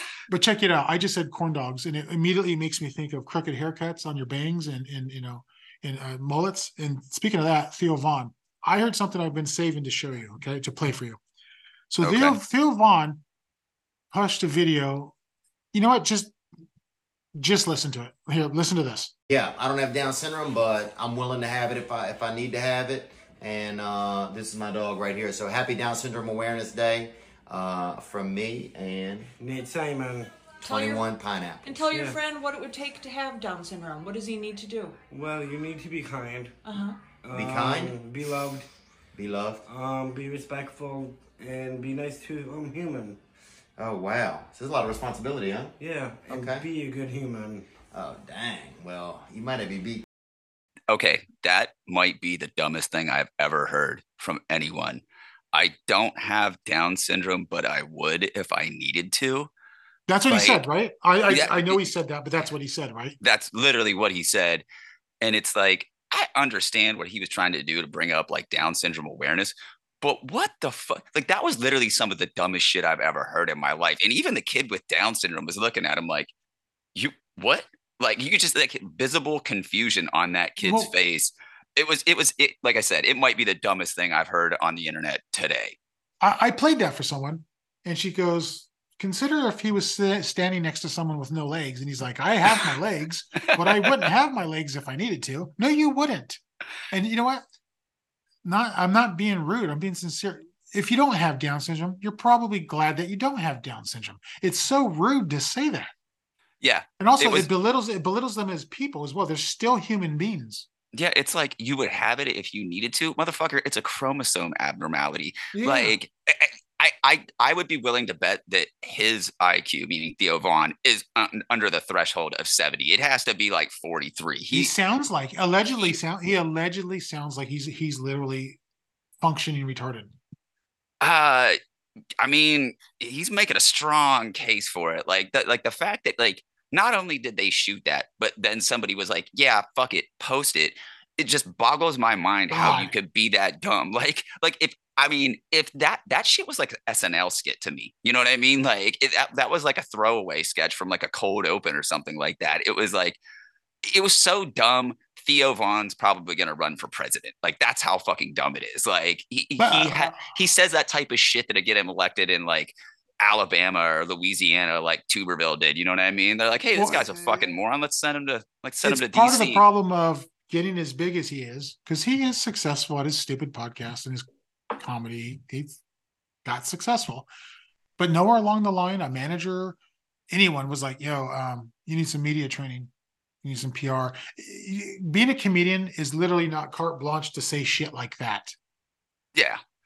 But check it out. I just said corn dogs, and it immediately makes me think of crooked haircuts on your bangs and and you know, and uh, mullets. And speaking of that, Theo Von, I heard something I've been saving to show you. Okay, to play for you. So Okay. Theo Theo Von pushed a video. You know what? Just just listen to it. Here, listen to this. Yeah, I don't have Down syndrome, but I'm willing to have it if I if I need to have it. And uh, this is my dog right here. So happy Down Syndrome Awareness Day uh, from me and Nate Simon. Tell your- 21 Pineapple. And tell your Yeah. friend what it would take to have Down syndrome. What does he need to do? Well, you need to be kind. Uh huh. Be um, kind. Be loved. Be loved. Um, be respectful and be nice to um human. Oh wow, so there's a lot of responsibility, huh? Yeah. And Okay. be a good human. Oh dang. Well, you might have been beat. okay, that might be the dumbest thing I've ever heard from anyone. I don't have Down syndrome, but I would if I needed to. That's what Like, he said, right? I I, yeah, I know he said that, but that's what he said, right? That's literally what he said. And it's like, I understand what he was trying to do to bring up like Down syndrome awareness, but what the fuck? Like, that was literally some of the dumbest shit I've ever heard in my life. And even the kid with Down syndrome was looking at him like, you, what? Like, you could just like visible confusion on that kid's Well- face. It was, it was, it, like I said, it might be the dumbest thing I've heard on the internet today. I, I played that for someone, and she goes, "Consider if he was sta- standing next to someone with no legs." And he's like, "I have my legs, but I wouldn't have my legs if I needed to." No, you wouldn't. And you know what? Not, I'm not being rude. I'm being sincere. If you don't have Down syndrome, you're probably glad that you don't have Down syndrome. It's so rude to say that, Yeah. and also It was- it belittles it belittles them as people as well. They're still human beings. Yeah. It's like you would have it if you needed to. Motherfucker, it's a chromosome abnormality. Yeah. Like I, I, I, I would be willing to bet that his IQ, meaning Theo Von, is un- under the threshold of seventy. It has to be like forty three. he He, sounds like allegedly sound he allegedly sounds like he's he's literally functioning retarded. uh, I mean, he's making a strong case for it. Like that, like the fact that like not only did they shoot that, but then somebody was like, "Yeah, fuck it, post it." It just boggles my mind how you could be that dumb. Like, like if I mean, if that that shit was like an SNL skit to me, you know what I mean? Like it, that, that was like a throwaway sketch from like a cold open or something like that. It was like, it was so dumb. Theo Von's probably gonna run for president. Like that's how fucking dumb it is. Like he he, ha- he says that type of shit that'll get him elected in like Alabama or Louisiana, like Tuberville did. You know what I mean? They're like, hey, this Well, guy's a fucking moron. Let's send him to like send it's him to part DC. of the problem of getting as big as he is because he is successful at his stupid podcast and his comedy. He's got successful, but nowhere along the line, a manager, anyone was like, "Yo, um, you need some media training." You need some PR. Being a comedian is literally not carte blanche to say shit like that. yeah.